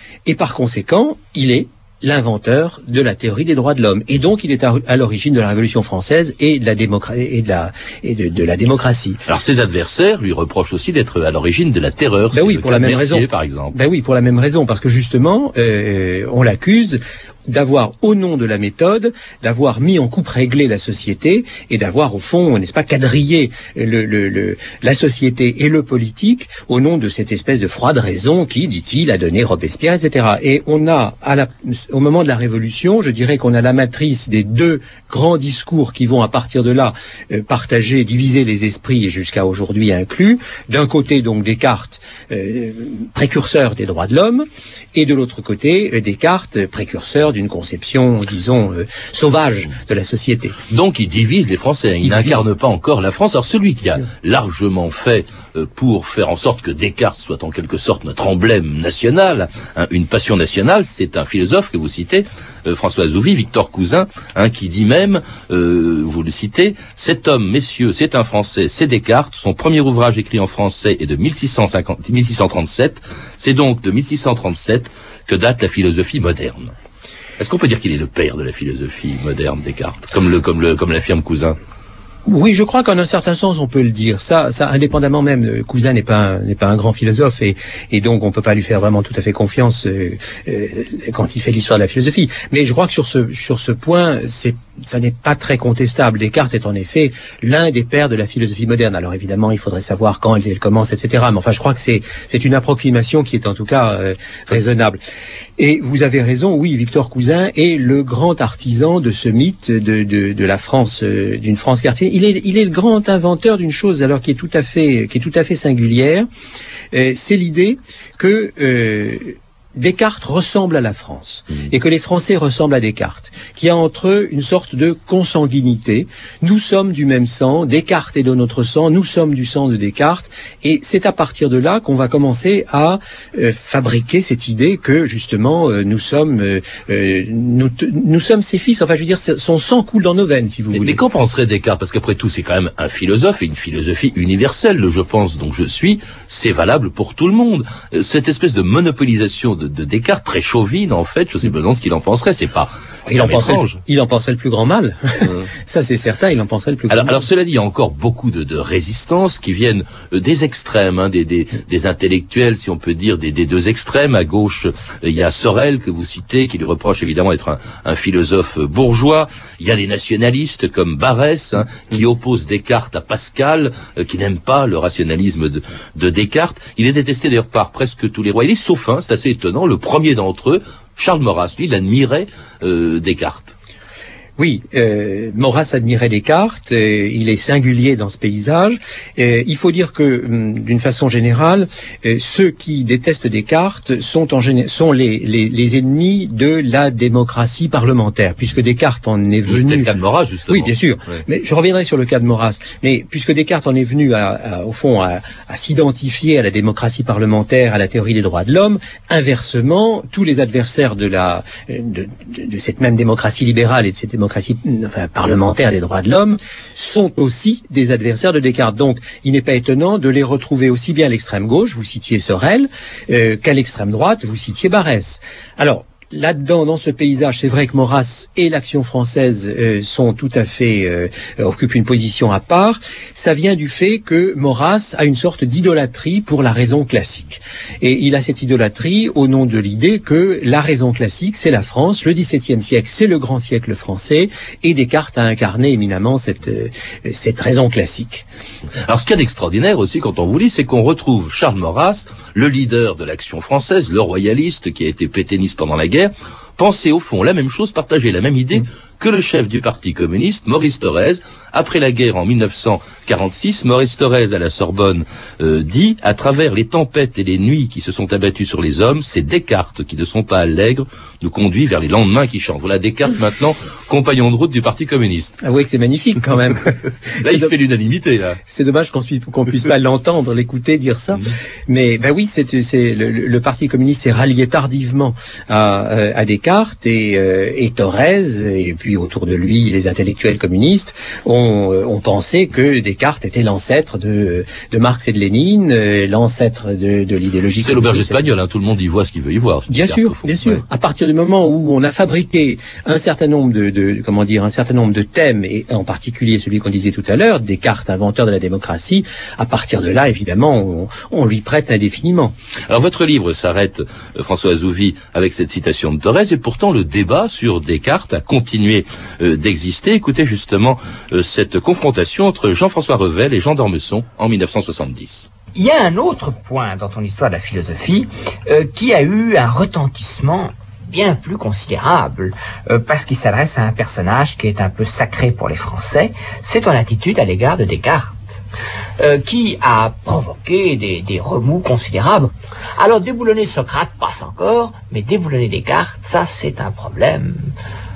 et par conséquent, il est l'inventeur de la théorie des droits de l'homme. Et donc, il est à, l'origine de la Révolution française et de la, et de la, et de, la démocratie. Alors, ses adversaires lui reprochent aussi d'être à l'origine de la terreur. Ben oui, pour la même raison. Par exemple. Ben oui, pour la même raison, parce que justement, euh, on l'accuse d'avoir, au nom de la méthode, d'avoir mis en coupe réglée la société et d'avoir, au fond, n'est-ce pas, quadrillé la société et le politique au nom de cette espèce de froide raison qui, dit-il, a donné Robespierre, etc. Et on a, à au moment de la Révolution, je dirais qu'on a la matrice des deux grands discours qui vont, à partir de là, euh, partager, diviser les esprits, jusqu'à aujourd'hui inclus. D'un côté, donc, Descartes, euh, précurseur des droits de l'homme, et de l'autre côté, euh, Descartes, précurseur d'une conception, disons, euh, sauvage de la société. Donc il divise les Français, il, n'incarne pas encore la France. Alors celui qui a largement fait euh, pour faire en sorte que Descartes soit en quelque sorte notre emblème national, hein, une passion nationale, c'est un philosophe que vous citez, euh, François Zouvi, Victor Cousin, hein, qui dit même, vous le citez, cet homme, messieurs, c'est un Français, c'est Descartes, son premier ouvrage écrit en français est de 1650, 1637, c'est donc de 1637 que date la philosophie moderne. Est-ce qu'on peut dire qu'il est le père de la philosophie moderne, Descartes, comme le comme le comme l'affirme Cousin? Oui, je crois qu'en un certain sens, on peut le dire. Ça, ça, indépendamment même, euh, Cousin n'est pas n'est pas un grand philosophe et, et donc on peut pas lui faire vraiment tout à fait confiance euh, euh, quand il fait l'histoire de la philosophie. Mais je crois que sur ce sur ce point, c'est ça n'est pas très contestable. Descartes est en effet l'un des pères de la philosophie moderne. Alors évidemment, il faudrait savoir quand elle, commence, etc. Mais enfin, je crois que c'est une approximation qui est en tout cas raisonnable. Et vous avez raison. Oui, Victor Cousin est le grand artisan de ce mythe de de, de la France, d'une France quartier il est, il est le grand inventeur d'une chose alors qui est tout à fait, qui est tout à fait singulière. Euh, c'est l'idée que euh, Descartes ressemble à la France et que les Français ressemblent à Descartes, qu'il y a entre eux une sorte de consanguinité. Nous sommes du même sang, Descartes est de notre sang, nous sommes du sang de Descartes, et c'est à partir de là qu'on va commencer à euh, fabriquer cette idée que justement euh, nous sommes euh, euh, nous, nous sommes ses fils. Enfin, je veux dire, son sang coule dans nos veines, si vous Mais, voulez. mais qu'en penserait Descartes? Parce qu'après tout, c'est quand même un philosophe et une philosophie universelle. Le je pense donc je suis, c'est valable pour tout le monde. Euh, Cette espèce de monopolisation de, de Descartes, très chauvine en fait, je sais pas ce qu'il en penserait. C'est pas, il en, penserait, étrange. il en penserait le plus grand mal. Ça, c'est certain, il en penserait le plus grand Alors, mal. alors cela dit, il y a encore beaucoup de, de résistances qui viennent euh, des extrêmes, hein, des, des, des intellectuels, si on peut dire, des, des deux extrêmes. À gauche, euh, il y a Sorel que vous citez, qui lui reproche évidemment d'être un, un philosophe euh, bourgeois. Il y a les nationalistes comme Barès, hein, qui oppose Descartes à Pascal, euh, qui n'aime pas le rationalisme de, de Descartes. Il est détesté d'ailleurs par presque tous les royalistes, sauf un, c'est assez étonnant, le premier d'entre eux, Charles Maurras, lui, il admirait euh, Descartes. Oui, euh, Maurras admirait Descartes, euh, il est singulier dans ce paysage. Euh, il faut dire que, hum, d'une façon générale, euh, ceux qui détestent Descartes sont, en géné- sont les, les, les ennemis de la démocratie parlementaire, puisque Descartes en est C'était le venu... cas de Maurras, justement. Oui, bien sûr. Ouais. Mais je reviendrai sur le cas de Maurras. Mais puisque Descartes en est venu, à, à- au fond, à, à s'identifier à la démocratie parlementaire, à la théorie des droits de l'homme, inversement, tous les adversaires de la de, de- de cette même démocratie libérale et de cette démocratie enfin, parlementaire des droits de l'homme sont aussi des adversaires de Descartes. Donc, il n'est pas étonnant de les retrouver aussi bien à l'extrême gauche, vous citiez Sorel, euh, qu'à l'extrême droite, vous citiez Barès. Alors, Là-dedans, dans ce paysage, c'est vrai que Maurras et l'action française euh, sont tout à fait euh, occupent une position à part. Ça vient du fait que Maurras a une sorte d'idolâtrie pour la raison classique, et il a cette idolâtrie au nom de l'idée que la raison classique, c'est la France, le XVIIe siècle, c'est le grand siècle français, et Descartes a incarné éminemment cette euh, cette raison classique. Alors, ce qu'il y a d'extraordinaire aussi quand on vous lit, c'est qu'on retrouve Charles Maurras, le leader de l'action française, le royaliste qui a été pétainiste pendant la guerre, fazer. Penser au fond la même chose, partager la même idée que le chef du Parti communiste, Maurice Thorez. Après la guerre en 1946, Maurice Thorez à la Sorbonne euh, dit, à travers les tempêtes et les nuits qui se sont abattues sur les hommes, c'est Descartes qui ne sont pas allègres, nous conduit vers les lendemains qui chantent. Voilà Descartes maintenant, compagnon de route du Parti communiste. Avouez que c'est magnifique quand même. Là, il fait l'unanimité, là. C'est dommage qu'on puisse, qu'on puisse pas l'entendre, l'écouter dire ça. Mais ben oui, c'est, c'est le, le Parti communiste s'est rallié tardivement à, euh, à Descartes et, euh, et Thorez, et puis autour de lui les intellectuels communistes ont, euh, ont pensé que Descartes était l'ancêtre de, de Marx et de Lénine, euh, l'ancêtre de, de l'idéologie. C'est l'auberge espagnole, hein, tout le monde y voit ce qu'il veut y voir. Bien Descartes, sûr, fond. bien sûr. À partir du moment où on a fabriqué un certain nombre de, de comment dire, un certain nombre de thèmes et en particulier celui qu'on disait tout à l'heure, Descartes, inventeur de la démocratie, à partir de là, évidemment, on, on lui prête indéfiniment. Alors votre livre s'arrête, euh, François Azouvi, avec cette citation de Thorez, et pourtant le débat sur Descartes a continué euh, d'exister. Écoutez justement euh, cette confrontation entre Jean-François Revel et Jean d'Ormesson en 1970. Il y a un autre point dans ton histoire de la philosophie euh, qui a eu un retentissement bien plus considérable parce qu'il s'adresse à un personnage qui est un peu sacré pour les Français. C'est ton attitude à l'égard de Descartes euh, qui a provoqué des, remous considérables. Alors déboulonner Socrate passe encore, mais déboulonner Descartes, ça c'est un problème.